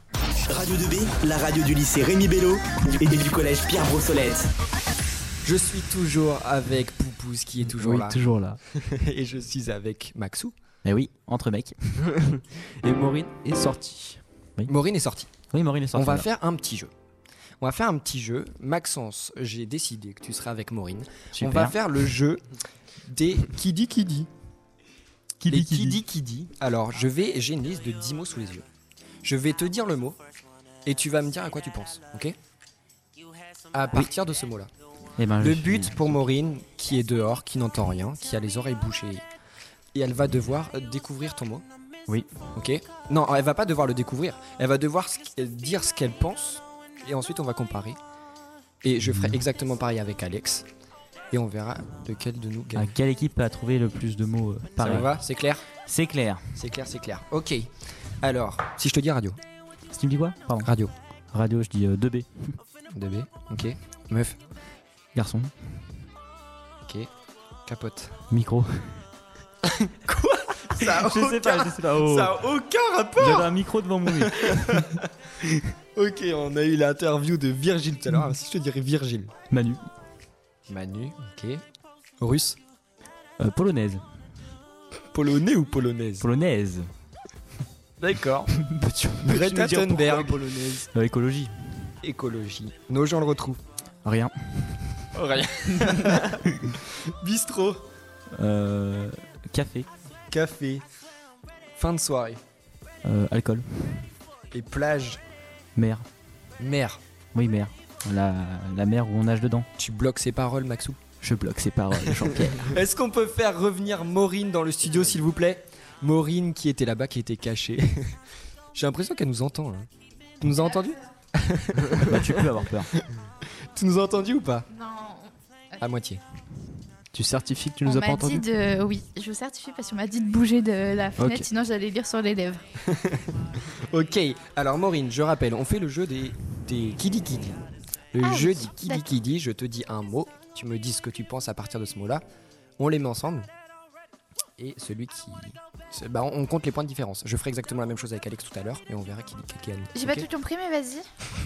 Radio 2B, la radio du lycée Rémi Bello et du collège Pierre Brossolette. Je suis toujours avec Poupouz qui est toujours Oui, là. toujours là. Et je suis avec Maxou. Mais oui, entre mecs. Et Maureen est sortie. Maureen est sortie. Oui, Maureen est sortie. On va voilà. faire un petit jeu. On va faire un petit jeu. Maxence, j'ai décidé que tu seras avec Maureen. Super. On va Ah, faire le jeu des qui dit qui dit. Qui Les dit, qui dit. qui dit. Alors, je vais j'ai une liste de 10 mots sous les yeux. Je vais te dire le mot et tu vas me dire à quoi tu penses, OK À partir de ce mot-là. Eh ben, Le je- but pour Maureen, qui est dehors, qui n'entend rien, qui a les oreilles bouchées, et elle va devoir euh, découvrir ton mot. Oui. Ok. Non, elle va pas devoir le découvrir. Elle va devoir ce qu'- euh, dire ce qu'elle pense, et ensuite on va comparer. Et je Mhm. ferai exactement pareil avec Alex, et on verra lequel de nous Ah, gagne. quelle équipe a trouvé le plus de mots euh, Ça pareil vous va C'est clair C'est clair. C'est clair, c'est clair. Ok. Alors, si je te dis radio, Si tu me dis quoi Pardon. radio, Radio, je dis euh, 2B. 2B, ok. Meuf, Garçon. ok. Capote. Micro. Ça a je sais pas, je sais pas. Oh. a aucun rapport. J'avais un micro devant mon nez. Ok, on a eu l'interview de Virgile tout à l'heure. Si je te dirais Virgile. Manu. Manu, ok. Russe. Euh, polonaise. Polonais ou polonaise Polonaise. D'accord. nous Greta dire pourquoi Thunberg. Euh, écologie. Écologie. Nos gens le retrouvent. Rien. rien. Bistrot. Euh, café. Café. Fin de soirée. Euh, alcool. Et plage. Mer. Mer. Oui, mer. La, la mer où on nage dedans. Tu bloques ces paroles, Maxou. Je bloque euh, ces paroles, Jean-Pierre. Est-ce qu'on peut faire revenir Maureen dans le studio, s'il vous plaît Maureen qui était là-bas, qui était cachée. J'ai l'impression qu'elle nous entend. Là. Tu nous as entendu bah, tu peux avoir peur. Tu nous as entendu ou pas Non, À moitié. Tu certifies que tu on nous as m'a pas entendu dit de... Oui, je certifie parce qu'on m'a dit de bouger de la fenêtre, Ok. sinon j'allais lire sur les lèvres. Ok, alors Maureen, je rappelle, on fait le jeu des, des qui dit qui dit. Le Ah, jeu oui, dit qui dit d'accord. qui dit, je te dis un mot, tu me dis ce que tu penses à partir de ce mot-là, on les met ensemble. Et celui qui. ce- Bah, on on compte les points de différence. Je ferai exactement la même chose avec Alex tout à l'heure et on verra qui dit qui gagne. J'ai Ok pas tout compris, mais vas-y.